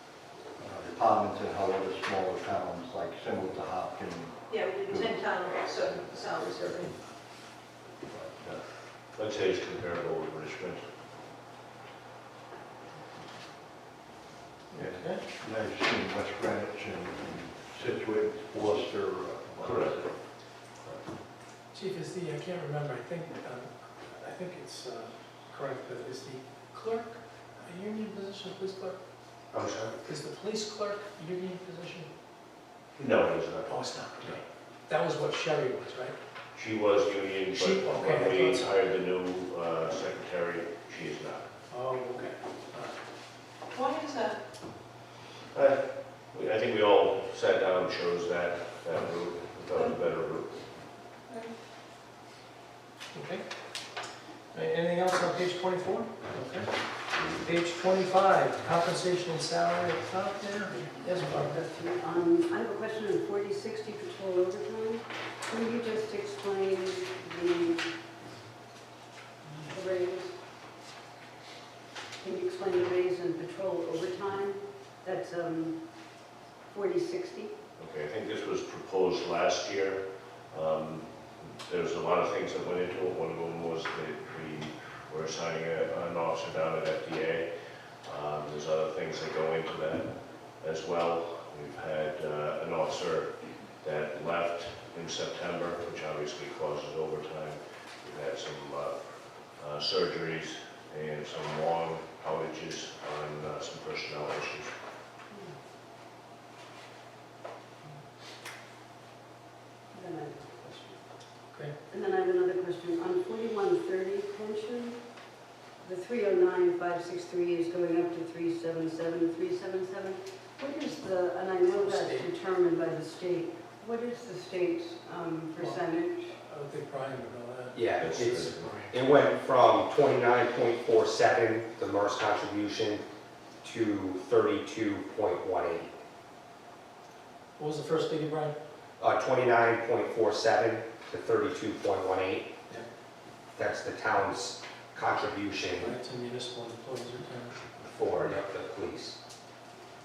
towns that held the smaller towns, like similar to Hopkins. Yeah, we did ten town, so sound survey. but, uh, I'd say it's comparable with Richmond. yeah. And I've seen West Greenwich and Situate, Worcester. uh, Correct. Chief, is the, I can't remember, I think, um, I think it's uh, correct, but is the clerk a union position, police clerk? I'm sorry? Is the police clerk a union position? No, it's not. Oh, it's not, okay. That was what Sherry was, right? She was union, She- but okay, when I we thought so. hired the new uh, secretary, she is not. Oh, okay. All right. Why is that? Uh, we- I think we all sat down and chose that, that route, we thought it was a better route. Okay. A- Uh, Anything else on page 24? Okay. Page 25, compensation and salary at the top there. Yes, Barbara? Um, I have a question on forty sixty patrol overtime. Can you just explain the the raise? Can you explain the raise in patrol overtime? That's, um, forty sixty? Okay, I think this was proposed last year. Um, There's a lot of things that went into it. One of them was that we were assigning a- an officer down at FDA. Um, There's other things that go into that as well. We've had uh, an officer that left in September, which obviously causes overtime. We've had some uh, uh, surgeries and some long outages on uh, some personnel issues. Then I have a question. Okay. And then I have another question. On forty-one thirty pension, the three oh nine five six three is going up to three seven seven three seven seven. What is the, and I know that's State. determined by the state, what is the state's um, percentage? I don't think Brian would know that. Yeah, That's- it's, it went from twenty-nine point four seven, the MERS contribution, to thirty-two point one eight. What was the first figure, Brian? Uh, twenty-nine point four seven to thirty-two point one eight. Yeah. That's the town's contribution Right, to municipal employees or for the police.